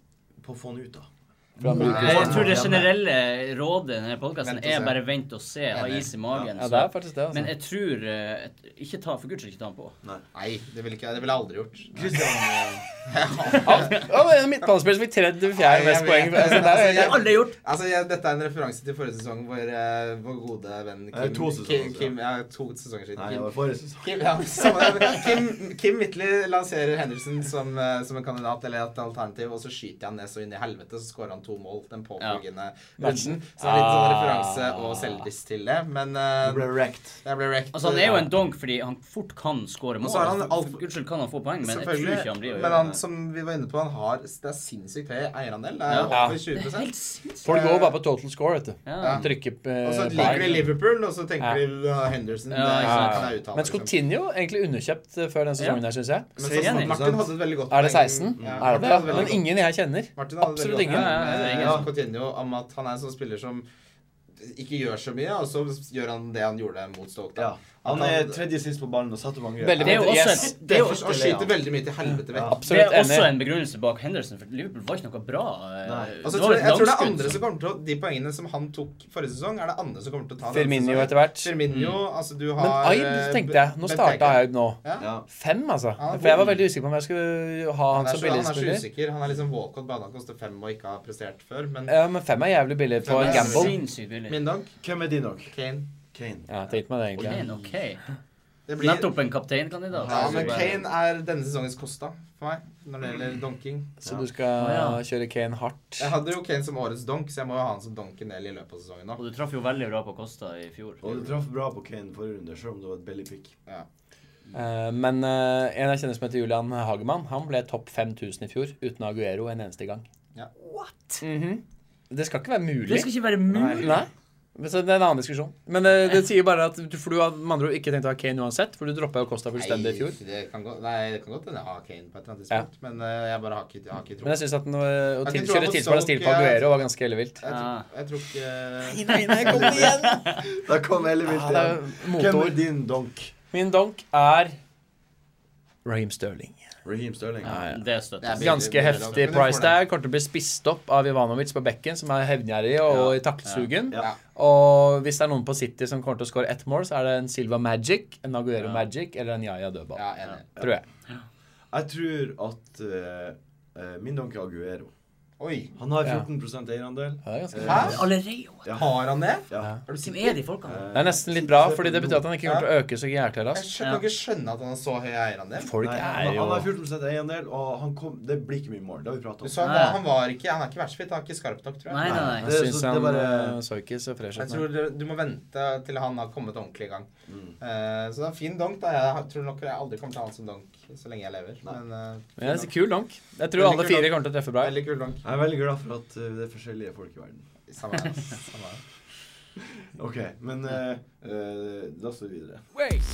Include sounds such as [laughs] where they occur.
på å få han ut, da? For han bruker Nei. Jeg tror det generelle rådet i denne podkasten sånn- Vent og er se. bare vent og se, ha Enig. is i magen. Ja, så- det er faktisk det, Men altså. jeg tror eh, et- Ikke ta For guds skyld, ikke ta han på. Nei, det ville ikke- det ville jeg aldri gjort. Christian, eh, Ja, men en midtbanespiller som fikk tredje eller Nei, fjerde jeg mest vet. poeng. Altså, det [laughs] er, Det har alle gjort. Altså, jeg, Dette er en referanse til forrige sesong hvor eh, vår gode venn Eh, Kim to sesonger siden. Kim, Kim, ja, to sesonger siden. Nei, det Kim, var forrige sesong. Kim, ja, samme- Kim, Kim Midtly lanserer Henderson som, eh, som en kandidat eller et alternativ, og så skyter han ned så inn i helvete, så skårer han to mål den påfølgende runden. Så det er litt sånn referanse og selvdiss til det, men eh, Ah. Det ble wrecked. jeg ble wrecked. eh, Altså Han er jo en donk fordi han fort kan skåre mål. Og så er han Altså, alt- for guds skyld kan han få poeng, men jeg tror ikke han blir Selvfølgelig. å Men gjøre han, som vi var inne på, han har, det er sinnssykt høy eierandel. Det Ja. er over det. er 20 Helt sinnssykt. folk går jo bare på total score, vet du. Ja. Trykker eh, Og så bein. liker de Liverpool, og så tenker de «Å, Henderson. Ja, det liksom. ikke sant. kan jeg uttale. Men Coutinho egentlig underkjøpt eh, før den sesongen her, syns jeg. Men så, Enig. Martin hadde et veldig godt Er det poeng. 16? Ja, Er det Martin det? hadde et veldig Men godt ingen jeg kjenner. Martin hadde Absolutt veldig godt ingen. poeng, Ja, ja, ja, eh, ingen. om Coutinho om at han er en sånn spiller som ikke gjør så mye, og så gjør han det han gjorde mot Stoke. da. Ja. Han er tredje sist på ballen og setter mange Veldig Det er jo også Yes. en, det er jo, Og skyter veldig mye til helvete vekk. det Absolutt er også enig. en begrunnelse bak Henderson, for Liverpool var ikke noe bra. eh, Nei. det Altså, jeg, var et tror, jeg tror det er langskudd andre som- som kommer til å De poengene som han tok forrige sesong, er det andre som kommer til å ta. denne Firmino sesongen. etter hvert. Mm. Firmino, altså du har Men Aib, tenkte jeg. Nå starta Aib nå. Ja. Fem, altså. Ja, For jeg var veldig usikker på om jeg skulle ha han Han er, som så, han er så billigspiller. usikker. Han er liksom Walcott bare han koster fem og ikke har prestert før. Men Ja, men fem er jævlig billig på en Fem er gamble. Sinnssykt billig. min dag Hvem er din nok? Kane. Kane. Ja, tenkte meg Ok, det, egentlig. ok. Det blir, Nettopp en kapteinkandidat. ja, Altså, men bare- Kane er denne sesongens Costa for meg når det gjelder donking. Så Ja. du skal Å, ja. kjøre Kane hardt. Jeg hadde jo Kane som årets donk, så jeg må jo ha han som donk en del i løpet av sesongen nå. Og du traff jo veldig bra på Costa i fjor. Og du traff bra på Kane forrige runde, selv om det var et billig pick. Eh, Men eh, en jeg kjenner som heter Julian Hagemann, han ble topp 5000 i fjor uten Aguero en eneste gang. Ja. What? Det skal ikke være Det mulig. skal ikke være mulig. Nei. Men Så det er en annen diskusjon. Men det, det sier bare at du, For du har med andre ord ikke tenkt å ha Kane uansett, for du droppa jo Costa fullstendig i fjor. Nei, det kan godt- nei, det kan godt hende jeg har Kane på et eller annet tidspunkt, men eh, jeg bare har ikke, jeg har ikke tro. Men jeg syns at den, øh, å Jeg til, kan tro han kjøre får tilsvarende stil på solgt, ja. Aguero var ganske ellevilt. Jeg, Ah. tror- jeg tror ikke Nei, nei, kom igjen! [laughs] Da kom Ellevilt Det er igjen. Hvem er motord. din donk? Min donk er Raheem Sterling. Raheem Sterling. Det støtter jeg. Det er Ganske heftig Men du får price tag. Kommer til å bli spist opp av Ivanovic på bekken, som er hevngjerrig og i taktsugen. Ja. Og hvis det er noen på City som kommer til å score ett mål, så er det en Silva Magic, en Aguero Ja. Magic eller en Yaya Dødball. Ja, enig. Tror jeg. Jeg tror at eh, eh, min donk er Aguero. Oi. Han har Ja. 14 eierandel. Ja, det er ganske Eh, Hæ? Allerede. Har han det? Ja. Er du Hvem sikker? er de folkene? Eh, Det er nesten litt bra, fordi det betyr at han ikke kommer til å øke så jæklig Jeg raskt. skjønner, kan ikke skjønne at han har så høy eierandel. Folk Nei, er han, jo han har 14 eierandel, og han kom, det blir ikke mye mål. Det har vi Du pratet om. sa han, var, han var ikke Han er ikke vertsfit, han er ikke skarp nok, tror jeg. Nei, nei, nei. Jeg Det- syns så det han bare- øh, så ikke så fresh Jeg ut. nå. tror du- du må vente til han har kommet ordentlig i gang. Mm. Eh, så det er en fin donk. da Jeg tror nok jeg aldri kommer til å ha han som donk så lenge jeg lever. Nei. Men eh, Men jeg er fin så kul donk. Jeg tror Veldig alle kul fire donk. kommer til å treffe donk. bra. Veldig kul donk. Jeg er veldig glad for at eh, det er forskjellige folk i verden. Samme her. ass. Samme her. Ok, men eh, eh, la oss gå videre.